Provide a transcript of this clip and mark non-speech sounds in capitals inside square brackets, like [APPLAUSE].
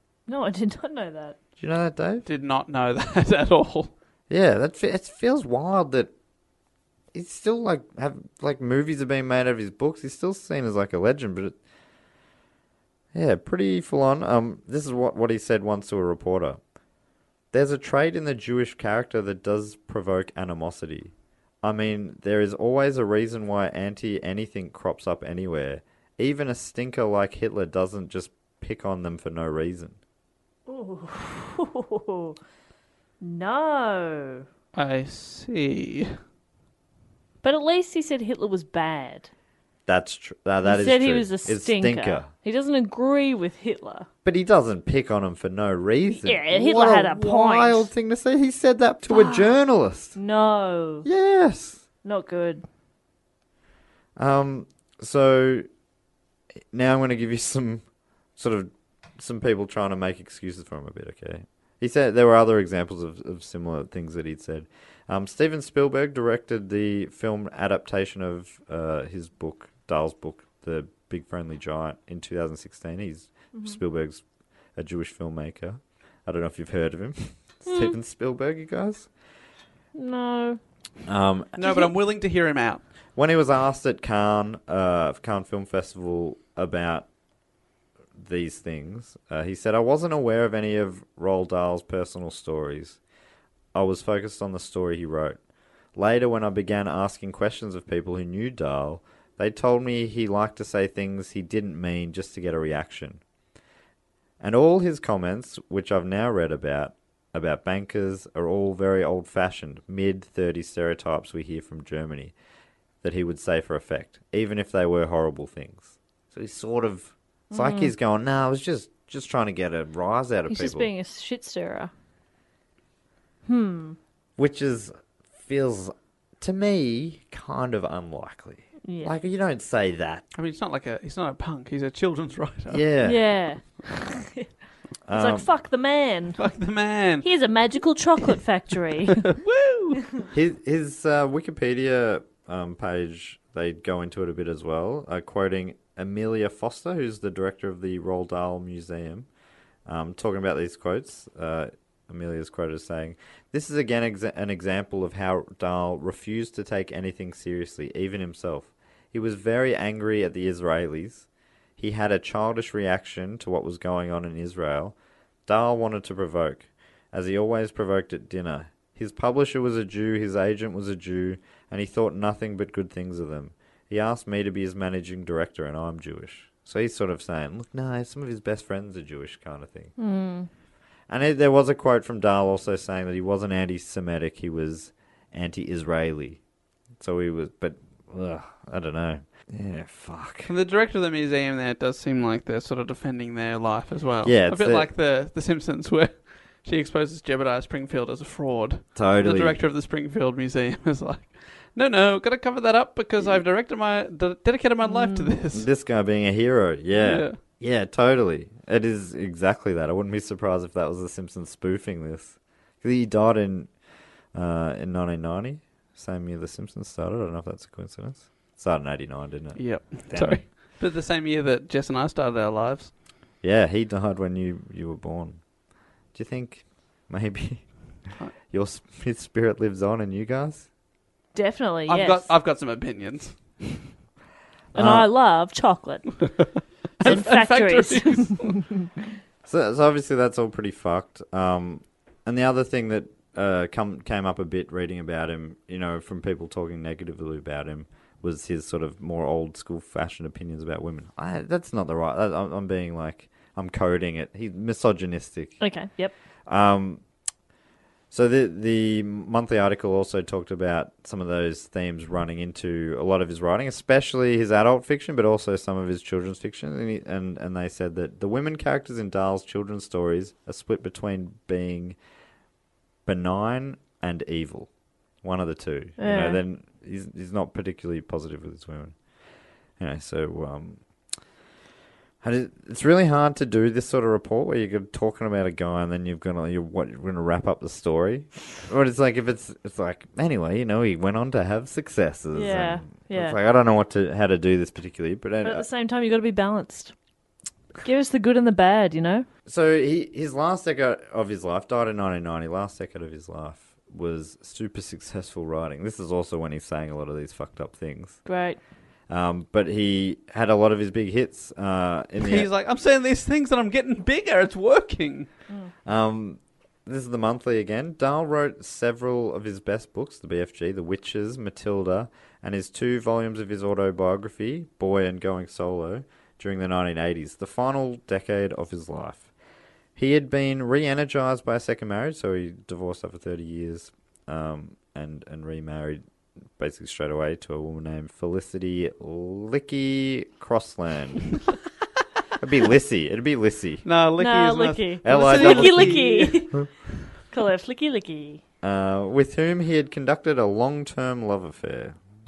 No, I did not know that. [LAUGHS] Do you know that, Dave? Did not know [LAUGHS] that at all. Yeah, that fe- it feels wild that he's still like have like movies are being made out of his books. He's still seen as like a legend, but it, yeah, pretty full on. Um, this is what what he said once to a reporter. There's a trait in the Jewish character that does provoke animosity. I mean, there is always a reason why anti anything crops up anywhere. Even a stinker like Hitler doesn't just pick on them for no reason. no. I see. But at least he said Hitler was bad. That's true. That, that he is said he true. was a It's stinker. He doesn't agree with Hitler. But he doesn't pick on him for no reason. Yeah, Hitler what had a point. wild thing to say. He said that [SIGHS] to a journalist. No, Yes. not good. Um. So now I'm going to give you [LAUGHS] some sort of some people trying to make excuses for him a bit. Okay. He said there were other examples of, of similar things that he'd said. Um, Steven Spielberg directed the film adaptation of uh, his book, Dahl's book, The Big Friendly Giant, in 2016. He's Spielberg's a Jewish filmmaker. I don't know if you've heard of him, [LAUGHS] Steven Spielberg. You guys. No. Um, No, but I'm willing to hear him out. when he was asked at Cannes, uh, Cannes Film Festival about these things, uh, he said, I wasn't aware of any of Roald Dahl's personal stories. I was focused on the story he wrote. Later, when I began asking questions of people who knew Dahl, they told me he liked to say things he didn't mean just to get a reaction. And all his comments, which I've now read about, about bankers, are all very old fashioned, mid 30s stereotypes we hear from Germany that he would say for effect, even if they were horrible things. So he's sort of, it's like he's going, no, I was just, just trying to get a rise out Mm. of He's people. just being a shit stirrer. which is feels to me kind of unlikely. Yeah. Like you don't say that. I mean, it's not like a he's not a punk. He's a children's [LAUGHS] writer. Yeah. [LAUGHS] Um, Yeah. it's like, fuck the man. Like the man. Here's a magical chocolate [LAUGHS] factory. His his uh, Wikipedia um, page they go into it a bit as well, uh, quoting Amelia Foster, who's the director of the Roald Dahl Museum, um, talking about these quotes. Uh, Amelia's quoted as saying, This is again exa- an example of how Dahl refused to take anything seriously, even himself. He was very angry at the Israelis. He had a childish reaction to what was going on in Israel. Dahl wanted to provoke, as he always provoked at dinner. His publisher was a Jew, his agent was a Jew, and he thought nothing but good things of them. He asked me to be his managing director, and I'm Jewish. So he's sort of saying, look, no, some of his best friends are Jewish, kind of thing. Hmm. Mm. And it, there was a quote from Dahl also saying that he wasn't anti-Semitic; he was anti-Israeli. So he was, but ugh, I don't know. Yeah, fuck. And the director of the museum there does seem like they're sort of defending their life as well. a Yeah, it's bit the- like the the Simpsons where [LAUGHS] she exposes Jebediah Springfield as a fraud. Totally. The director of the Springfield Museum [LAUGHS] is like, no, no, got to cover that up because I've directed my de- dedicated my life to this. This guy being a hero, Mm. yeah. Yeah. yeah, totally. It is exactly that. I wouldn't be surprised if that was the Simpsons spoofing this. 'Cause He died in uh, in 1990, same year the Simpsons started. I don't know if that's a coincidence. started in 89, didn't it? Yep. Damn [LAUGHS] Sorry. it. But the same year that Jess and I started our lives. Yeah, he died when you you were born. Do you think maybe [LAUGHS] your s- his spirit lives on in you guys? Definitely, Uh, yes. I've got uh, I've got some opinions. and I Uh-huh. love chocolate. [LAUGHS] and factories. So, so obviously that's all pretty fucked. Um, and the other thing that uh, come came up a bit reading about him, you know, from people talking negatively about him, was his sort of more old school fashion opinions about women. I, that's not the right. That, I'm, I'm being like I'm coding it. He's misogynistic. okay, yep. Um, so the the monthly article also talked about some of those themes running into a lot of his writing, especially his adult fiction, but also some of his children's fiction. And he, and, and they said that the women characters in Dahl's children's stories are split between being benign and evil, one of the two. You Yeah. know, then he's he's not particularly positive with his women. You know, so um, and it, it's really hard to do this sort of report where you're talking about a guy and then you've got to, you're what you're going to wrap up the story. But it's like if it's it's like anyway, you know, he went on to have successes. Yeah, and yeah. It's like I don't know what to how to do this particularly, but, But at uh, the same time, you've got to be balanced. Give us the good and the bad, you know? so he his last decade of his life died in 1990. Last decade of his life was super successful writing. This is also when he's saying a lot of these fucked up things. Great. Um, but he had a lot of his big hits. Uh, in the He's like, I'm saying these things and I'm getting bigger. It's working. Um, this is the monthly again. Dahl wrote several of his best books: the BFG, The Witches, Matilda, and his two volumes of his autobiography, Boy and Going Solo, during the 1980s, the final decade of his life. He had been re-energized by a second marriage, so he divorced after 30 years, um, and and remarried basically straight away to a woman named Felicity Licky Crossland. It'd be Lissy. It'd be Lissy. No, Licky Nah, is not- Licky. L I double Licky, licky. [LAUGHS] Call her Flicky Licky. uh, with whom he had conducted a long term love affair.